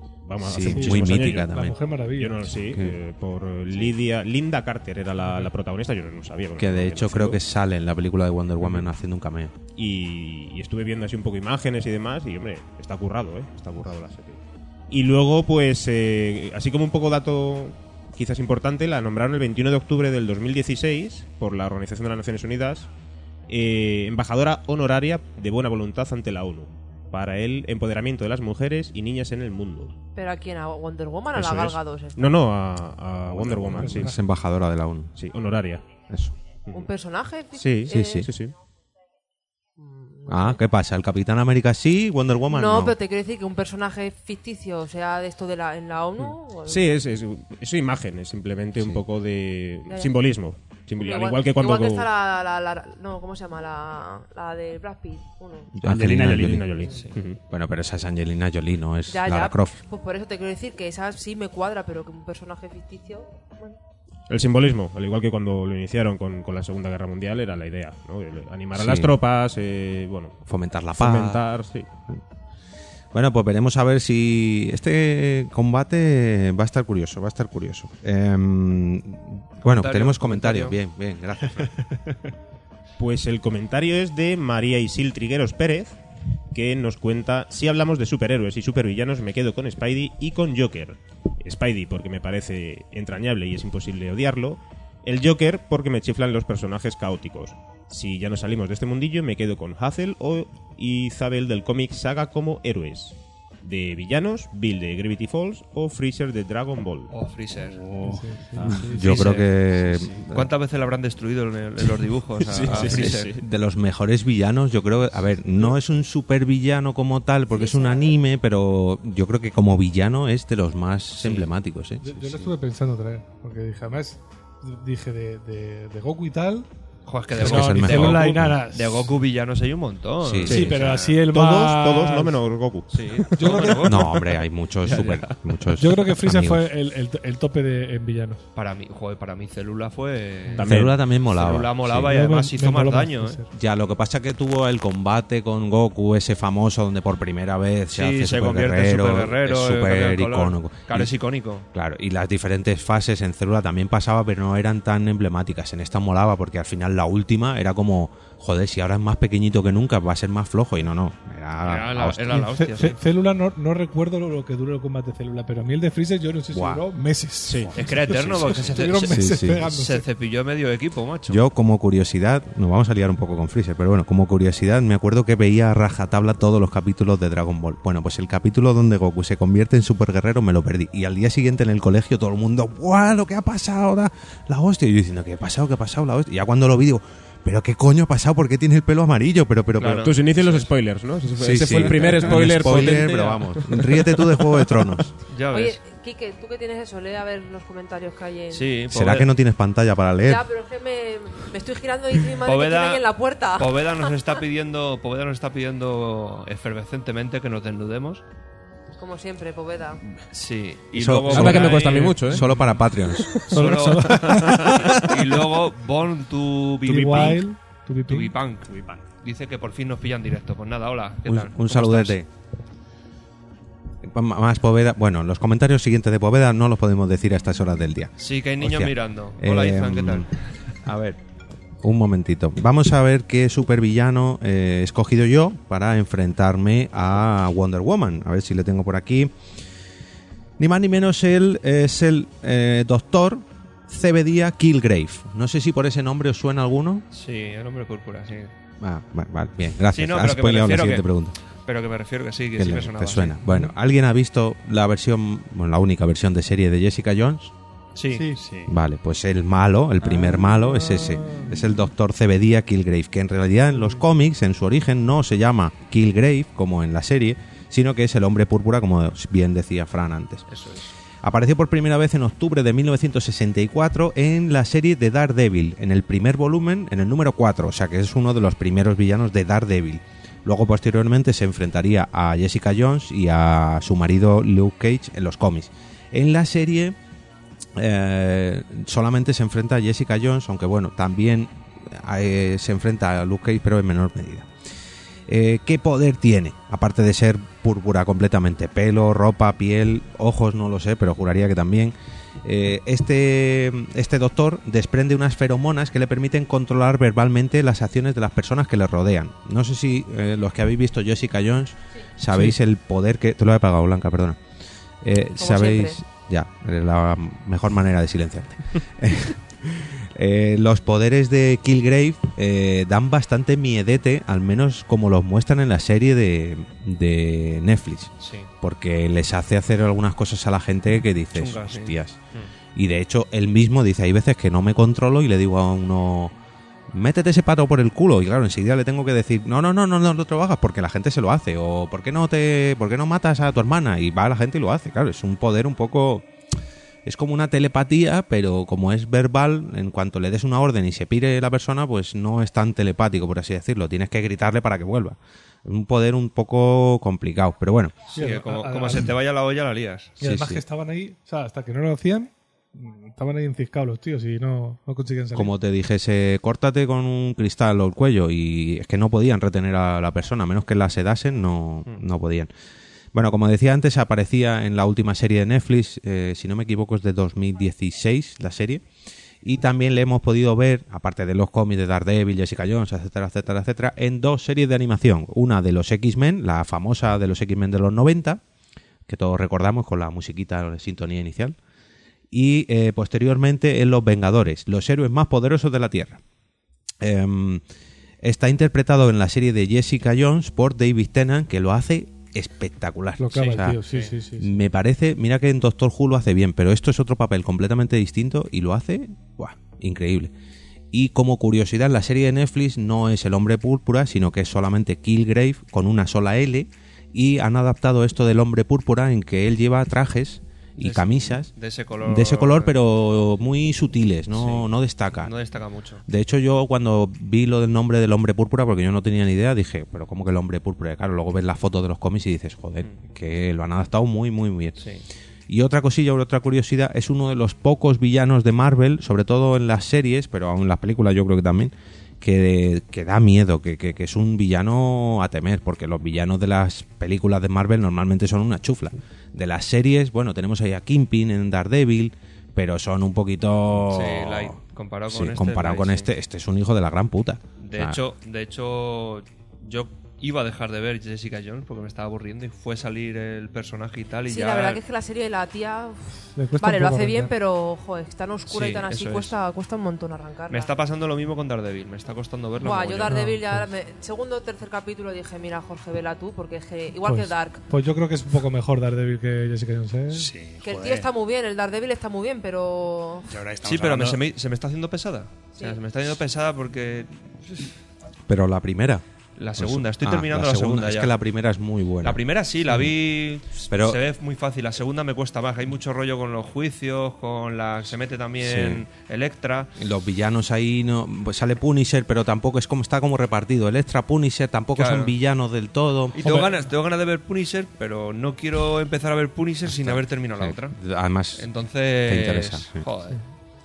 Vamos, Sí, hace muy muchísimos años. mítica Yo- La también. Mujer Maravilla. Yo no lo sé, Que- eh, por Lidia, Linda Carter era la, la protagonista, yo no lo sabía. bueno, Que de no hecho lo creo sigo. que sale en la película de Wonder Woman haciendo un cameo. Y, y estuve viendo así un poco imágenes y demás, y hombre, está currado, ¿eh? Está currado la serie. Y luego, pues, eh, así como un poco dato quizás importante, la nombraron el 21 de octubre del 2016 por la Organización de las Naciones Unidas eh, embajadora honoraria de buena voluntad ante la ONU para el empoderamiento de las mujeres y niñas en el mundo. ¿Pero a quién? ¿A Wonder Woman o a Eso la Gal es. Gadot esta? No, no, a, a Wonder Woman, sí. Es embajadora de la ONU. Sí, honoraria. Eso. ¿Un personaje? Sí, Sí, Eh, sí. Sí, sí. Ah, ¿qué pasa? ¿El Capitán América sí? ¿Wonder Woman no? No, pero te quiero decir que un personaje ficticio, o sea, de esto de la, en la ONU. o- Sí, es, es, es su imagen, es simplemente un poco de Ya, ya. simbolismo. Simboli- al igual que cuando. igual está la, la- la- No, ¿cómo se llama? La, la de Brad Pitt. uno. Angelina Jolie. Angelina Jolie. Ujú. Bueno, pero esa es Angelina Jolie, no es Ya, Lara ya. Croft. Pues por eso te quiero decir que esa sí me cuadra, pero que un personaje ficticio. Bueno, El simbolismo, al igual que cuando lo iniciaron con, con la Segunda Guerra Mundial, era la idea, ¿no? El Animar a Sí. las tropas, eh, bueno, Fomentar la paz. fomentar, sí. Bueno, pues veremos a ver si este combate va a estar curioso, va a estar curioso. Em, bueno, Comentario, tenemos comentario. comentarios. Bien, bien, gracias. Fran. Pues el comentario es de María Isil Trigueros Pérez, que nos cuenta: si hablamos de superhéroes y supervillanos, me quedo con Spidey y con Joker. Spidey, porque me parece entrañable y es imposible odiarlo. El Joker, porque me chiflan los personajes caóticos. Si ya no salimos de este mundillo, me quedo con Hazel o Isabel del cómic Saga como héroes. De villanos, Bill de Gravity Falls o Freezer de Dragon Ball. Oh, Freezer. Ah. Yo creo Freezer. que ¿Cuántas veces la habrán destruido en, el- en los dibujos a, Sí, a sí, sí, Freezer? sí. Eh, de los mejores villanos, yo creo, a ver, no es un supervillano como tal porque es un anime, pero yo creo que como villano es de los más emblemáticos, ¿eh? Yo, yo lo estuve pensando otra vez, porque dije, además, dije de, de- de Goku y tal. Joder, es que Es de que es el Goku, de mejor. Goku, Célula y nanas. de Goku villanos hay un montón. Sí, Sí, sí, pero o sea, así el Todos, más. todos, no menos Goku. Sí, yo creo No, hombre, hay muchos super. Muchos Yo creo que Freezer amigos. fue el, el- el tope de, en villanos. Para mí, joder, para mí Célula fue... También. Célula también molaba. Célula molaba sí. y Yo además me- hizo me más moló daño, ¿eh? Freezer. Ya, lo que pasa es que tuvo el combate con Goku, ese famoso donde por primera vez se Sí, hace se super convierte en guerrero, super guerrero. es eh, cambia super el color. icónico. Claro, Y- es icónico. Claro, y las diferentes fases en célula también pasaba, pero no eran tan emblemáticas. En esta molaba porque al final la última era como, joder, si ahora es más pequeñito que nunca, va a ser más flojo. Y no, no. Era, Era a la, hostia. era la Y hostia, Cé- sí. Cé- Célula, no, no recuerdo lo- lo que duró el combate de Célula, pero a mí el de Freezer yo no sé si Buah. duró meses. Sí. Es que era eterno porque se, Estuvieron se- meses sí, sí. pegándose. se cepilló medio equipo, macho. Yo, como curiosidad, nos vamos a liar un poco con Freezer, pero bueno, como curiosidad, me acuerdo que veía a rajatabla todos los capítulos de Dragon Ball. Bueno, pues el capítulo donde Goku se convierte en super guerrero me lo perdí. Y al día siguiente en el colegio todo el mundo, ¡guau! Lo que ha pasado ahora, la hostia. Y yo diciendo, ¿qué ha pasado? ¿Qué ha pasado? La hostia. Y ya cuando lo vi, digo, ¿pero qué coño ha pasado? ¿Por qué tiene el pelo amarillo? Pero, pero, Claro. pero. Tus inicios los spoilers, ¿no? Ese fue, Sí, ese sí. fue el primer Un spoiler. spoiler, potente. pero vamos. Ríete tú de Juego de Tronos. Ya Oye, ves. Quique, tú que tienes eso, lee a ver los comentarios que hay en. Sí, ¿Será Poveda- que no tienes pantalla para leer? Ya, pero es que me, me estoy girando y dice mi madre que Poveda- tiene ahí en la puerta. Poveda nos está pidiendo, Poveda nos está pidiendo efervescentemente que nos desnudemos. Como siempre, Poveda. Sí. Y Eso- luego eso es por lo que me ahí- cuesta a mí mucho, ¿eh? Solo para Patreons. Solo- y luego Born to be, To be Pink. wild, to be To be pink. punk. Dice que por fin nos pillan directo. Pues nada, hola. ¿Qué un, tal? un ¿Cómo saludete. M- Más Poveda. Bueno, los comentarios siguientes de Poveda no los podemos decir a estas horas del día. estás? Sí, que hay niños Hostia. mirando. Hola, Eh, Izan, ¿qué tal? A ver, un momentito. Vamos a ver qué supervillano eh, he escogido yo para enfrentarme a Wonder Woman. A ver si le tengo por aquí. Ni más ni menos él es el eh, doctor Cebedía Kilgrave. No sé si por ese nombre os suena alguno. Sí, el hombre púrpura, sí. Ah, va- vale, bien, gracias. Sí, no, Has pero que me spoileado la refiero siguiente que- pregunta. Pero que me refiero que sí, que Que sí le- me sonaba. te sí. suena. Bueno, ¿alguien ha visto la versión, bueno, la única versión de serie de Jessica Jones? Sí. Sí. Sí. Vale, pues el malo, el Ah. primer malo es ese, es el doctor Cebedía Kilgrave, que en realidad en los cómics, en su origen, no se llama Kilgrave como en la serie, sino que es el hombre púrpura, como bien decía Fran antes. Eso es. Apareció por primera vez en octubre de 1964 en la serie de Daredevil, en el primer volumen, en el número 4, o sea que es uno de los primeros villanos de Daredevil. Luego posteriormente se enfrentaría a Jessica Jones y a su marido Luke Cage en los cómics. En la serie eh, solamente se enfrenta a Jessica Jones, aunque bueno, también eh, se enfrenta a Luke Cage, pero en menor medida. Eh, ¿Qué poder tiene? Aparte de ser púrpura completamente, pelo, ropa, piel, ojos, no lo sé, pero juraría que también. Eh, este, este doctor desprende unas feromonas que le permiten controlar verbalmente las acciones de las personas que le rodean. No sé si eh, los que habéis visto Jessica Jones sabéis el poder que... Te lo he apagado, Blanca, perdona. Eh, Como sabéis... siempre. Ya, es la mejor manera de silenciarte. Eh, los poderes de Killgrave eh, dan bastante miedete, al menos como los muestran en la serie de, de Netflix, Sí. porque les hace hacer algunas cosas a la gente que dices, Chunga, sí. hostias. Mm. Y de hecho, él mismo dice, hay veces que no me controlo y le digo a uno, métete ese pato por el culo. Y claro, enseguida le tengo que decir, no, no, no, no, no lo trabajas porque la gente se lo hace. O ¿por qué no te, por qué no matas a tu hermana? Y va la gente y lo hace. Claro, es un poder un poco... Es como una telepatía, pero como es verbal, en cuanto le des una orden y se pire la persona, pues no es tan telepático, por así decirlo. Tienes que gritarle para que vuelva. Un poder un poco complicado, pero bueno. Sí, que como, a- a- como a- se te vaya la olla, la lías. Y además sí. que estaban ahí, o sea, hasta que no lo hacían, mm, estaban ahí enciscados los tíos y no, no conseguían salir. como te dijese, córtate con un cristal o el cuello. Y es que no podían retener a la persona, a menos que la sedasen, no, no podían. Bueno, como decía antes, aparecía en la última serie de Netflix, eh, si no me equivoco es de 2016 la serie. Y también le hemos podido ver, aparte de los cómics de Daredevil, Jessica Jones, etcétera, etcétera, etcétera, en dos series de animación. Una de los X-Men, la famosa de los X-Men de los 90, que todos recordamos con la musiquita de sintonía inicial y eh, posteriormente en Los Vengadores, los héroes más poderosos de la Tierra. Em, está interpretado en la serie de Jessica Jones por David Tennant, que lo hace espectacular. Lo clava O sea, el tío, sí, sí, sí. sí. Me parece, mira que en Doctor Who lo hace bien, pero esto es otro papel completamente distinto y lo hace, ¡buah! Increíble. Y como curiosidad, la serie de Netflix no es el hombre púrpura, sino que es solamente Killgrave con una sola L. Y han adaptado esto del hombre púrpura en que él lleva trajes y De- camisas de ese color. de ese color, pero muy sutiles, no, no destacan. No destaca mucho. De hecho, yo cuando vi lo del nombre del hombre púrpura, porque yo no tenía ni idea, dije, pero ¿cómo que el hombre púrpura? Y Claro, luego ves las fotos de los cómics y dices, joder, que lo han adaptado muy, muy bien. Sí. Y otra cosilla, otra curiosidad, es uno de los pocos villanos de Marvel, sobre todo en las series, pero aún en las películas yo creo que también, que, que da miedo, que, que- que es un villano a temer, porque los villanos de las películas de Marvel normalmente son una chufla. De las series, bueno, tenemos ahí a Kingpin en Daredevil, pero son un poquito... Sí, light. Comparado con Oh. Sí, este, comparado light, con sí. este, este es un hijo de la gran puta. De O sea, hecho, de hecho, yo iba a dejar de ver Jessica Jones porque me estaba aburriendo y fue a salir el personaje y tal y Sí, ya. eh. la verdad que es que la serie de la tía. uf, Le cuesta Vale, un lo poco hace bien, arrancar. pero joder, es tan oscura y Sí, tan así, eso es. cuesta, cuesta un montón arrancarla. Me está pasando lo mismo con Daredevil, me está costando verlo. Buah, yo mogollón. Daredevil No, ya. me- segundo o tercer capítulo dije, mira, Jorge, vela tú, porque es que. Igual pues, que Dark. Pues yo creo que es un poco mejor Daredevil que Jessica Jones. ¿eh? Sí, Que el tío joder. está muy bien, el Daredevil está muy bien, pero. Y ahora estamos Sí, pero me- hablando- se, me, se me está haciendo pesada. O sea, Sí. se me está haciendo pesada porque Pero la primera. la segunda, estoy Ah, terminando la, segunda, Es ya. que la primera es muy buena. La primera sí, la vi. Pero- se ve muy fácil. La segunda me cuesta más. Hay mucho rollo con los juicios, con la. Se mete también Electra. Los villanos ahí no pues sale Punisher, pero tampoco es como está como repartido. El extra Punisher tampoco Claro. son villanos del todo. Y tengo Hombre. ganas, tengo ganas de ver Punisher, pero no quiero empezar a ver Punisher sin haber terminado la otra. Además, Entonces. Te interesa, sí. Joder.